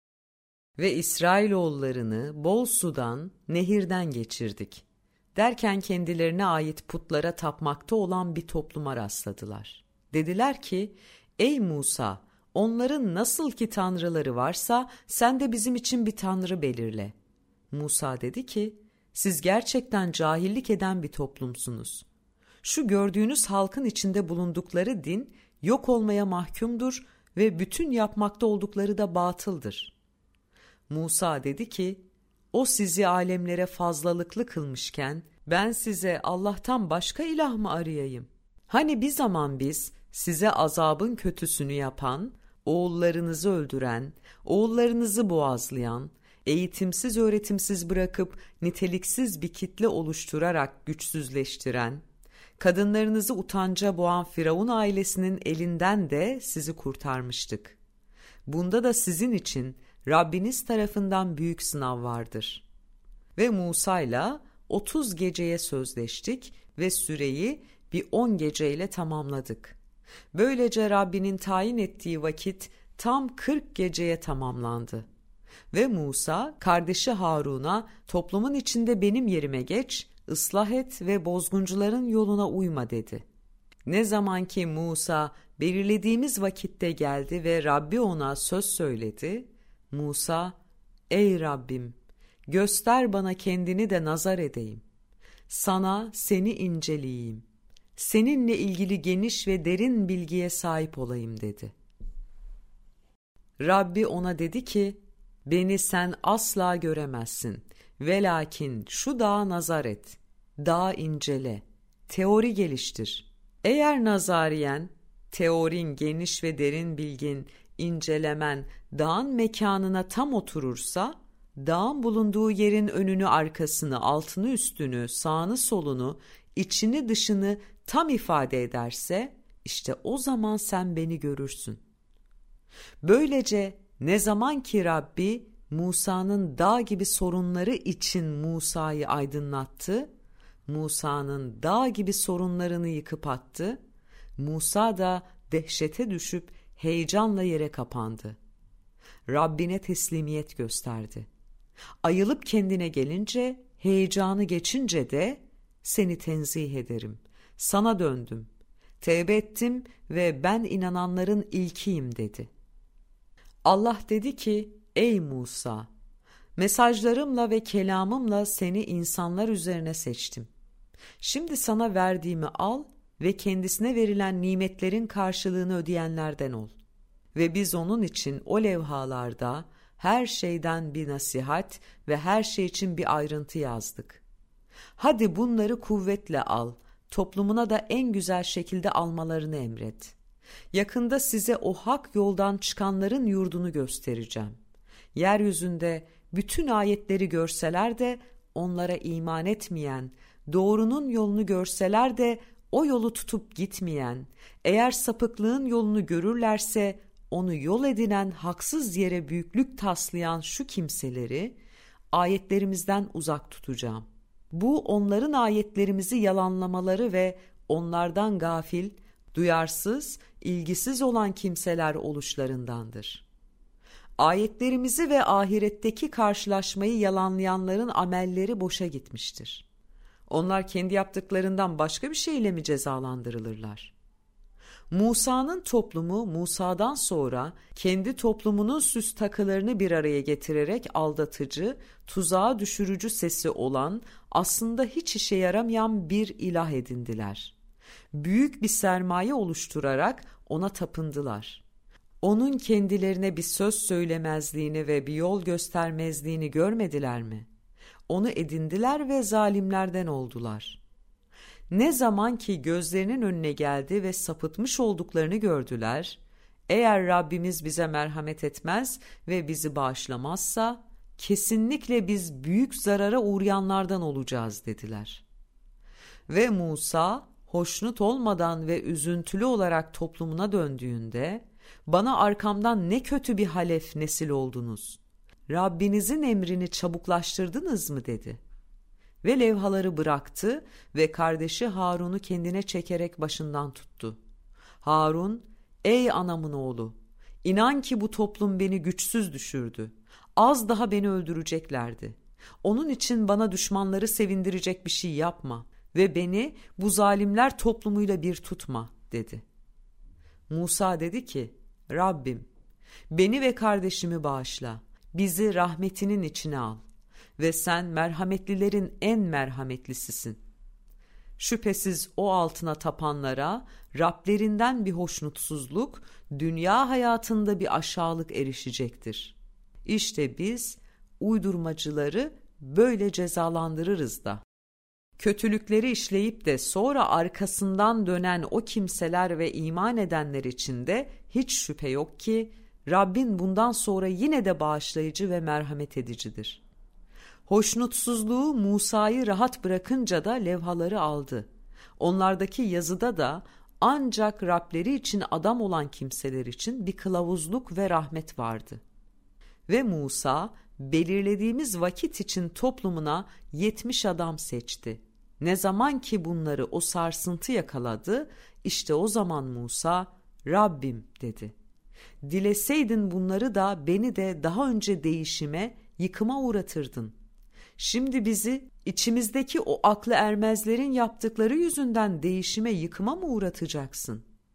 Ve İsrailoğullarını bol sudan, nehirden geçirdik. Derken kendilerine ait putlara tapmakta olan bir topluma rastladılar. Dediler ki, ey Musa, onların nasıl ki tanrıları varsa sen de bizim için bir tanrı belirle. Musa dedi ki, siz gerçekten cahillik eden bir toplumsunuz. Şu gördüğünüz halkın içinde bulundukları din yok olmaya mahkumdur ve bütün yapmakta oldukları da batıldır. Musa dedi ki, o sizi alemlere fazlalıklı kılmışken ben size Allah'tan başka ilah mı arayayım? Hani bir zaman biz size azabın kötüsünü yapan, oğullarınızı öldüren, oğullarınızı boğazlayan, eğitimsiz öğretimsiz bırakıp niteliksiz bir kitle oluşturarak güçsüzleştiren, kadınlarınızı utanca boğan Firavun ailesinin elinden de sizi kurtarmıştık. Bunda da sizin için Rabbiniz tarafından büyük sınav vardır. Ve Musa ile 30 geceye sözleştik ve süreyi bir 10 geceyle tamamladık. Böylece Rabbinin tayin ettiği vakit tam 40 geceye tamamlandı. Ve Musa kardeşi Harun'a toplumun içinde benim yerime geç, ıslah et ve bozguncuların yoluna uyma dedi. Ne zaman ki Musa belirlediğimiz vakitte geldi ve Rabbi ona söz söyledi, Musa, ey Rabbim göster bana kendini de nazar edeyim. Sana seni inceleyeyim. Seninle ilgili geniş ve derin bilgiye sahip olayım dedi. Rabbi ona dedi ki, beni sen asla göremezsin. Velakin şu dağa nazar et. Dağı incele. Teori geliştir. Eğer nazariyen, teorin geniş ve derin bilgin, incelemen dağın mekanına tam oturursa, dağın bulunduğu yerin önünü arkasını, altını üstünü, sağını solunu, içini dışını tam ifade ederse, işte o zaman sen beni görürsün. Böylece ne zaman ki Rabbi Musa'nın dağ gibi sorunları için Musa'yı aydınlattı, Musa'nın dağ gibi sorunlarını yıkıp attı, Musa da dehşete düşüp heyecanla yere kapandı. Rabbine teslimiyet gösterdi. Ayılıp kendine gelince, heyecanı geçince de seni tenzih ederim. Sana döndüm. Tevbe ettim ve ben inananların ilkiyim dedi. Allah dedi ki, ey Musa, mesajlarımla ve kelamımla seni insanlar üzerine seçtim. Şimdi sana verdiğimi al ve kendisine verilen nimetlerin karşılığını ödeyenlerden ol. Ve biz onun için o levhalarda her şeyden bir nasihat ve her şey için bir ayrıntı yazdık. Hadi bunları kuvvetle al, toplumuna da en güzel şekilde almalarını emret. Yakında size o hak yoldan çıkanların yurdunu göstereceğim. Yeryüzünde bütün ayetleri görseler de onlara iman etmeyen, doğrunun yolunu görseler de o yolu tutup gitmeyen, eğer sapıklığın yolunu görürlerse onu yol edinen haksız yere büyüklük taslayan şu kimseleri ayetlerimizden uzak tutacağım. Bu onların ayetlerimizi yalanlamaları ve onlardan gafil, duyarsız, ilgisiz olan kimseler oluşlarındandır. Ayetlerimizi ve ahiretteki karşılaşmayı yalanlayanların amelleri boşa gitmiştir. Onlar kendi yaptıklarından başka bir şeyle mi cezalandırılırlar? Musa'nın toplumu Musa'dan sonra kendi toplumunun süs takılarını bir araya getirerek aldatıcı, tuzağa düşürücü sesi olan aslında hiç işe yaramayan bir ilah edindiler. Büyük bir sermaye oluşturarak ona tapındılar. Onun kendilerine bir söz söylemezliğini ve bir yol göstermezliğini görmediler mi?'' onu edindiler ve zalimlerden oldular. Ne zaman ki gözlerinin önüne geldi ve sapıtmış olduklarını gördüler, eğer Rabbimiz bize merhamet etmez ve bizi bağışlamazsa, kesinlikle biz büyük zarara uğrayanlardan olacağız dediler. Ve Musa, hoşnut olmadan ve üzüntülü olarak toplumuna döndüğünde, bana arkamdan ne kötü bir halef nesil oldunuz. Rabbinizin emrini çabuklaştırdınız mı dedi. ve levhaları bıraktı ve kardeşi Harun'u kendine çekerek başından tuttu. Harun, ''Ey anamın oğlu, inan ki bu toplum beni güçsüz düşürdü. Az daha beni öldüreceklerdi. Onun için bana düşmanları sevindirecek bir şey yapma ve beni bu zalimler toplumuyla bir tutma.'' dedi. Musa dedi ki, ''Rabbim, beni ve kardeşimi bağışla, bizi rahmetinin içine al ve sen merhametlilerin en merhametlisisin. Şüphesiz o altına tapanlara Rablerinden bir hoşnutsuzluk, dünya hayatında bir aşağılık erişecektir. İşte biz uydurmacıları böyle cezalandırırız da. Kötülükleri işleyip de sonra arkasından dönen o kimseler ve iman edenler için de hiç şüphe yok ki Rabbin bundan sonra yine de bağışlayıcı ve merhamet edicidir.'' Hoşnutsuzluğu Musa'yı rahat bırakınca da levhaları aldı. Onlardaki yazıda da ancak Rableri için adam olan kimseler için bir kılavuzluk ve rahmet vardı. Ve Musa belirlediğimiz vakit için toplumuna yetmiş adam seçti. Ne zaman ki bunları o sarsıntı yakaladı, işte o zaman Musa, Rabbim dedi. Dileseydin bunları da beni de daha önce değişime, yıkıma uğratırdın. Şimdi bizi içimizdeki o aklı ermezlerin yaptıkları yüzünden değişime yıkıma mı uğratacaksın?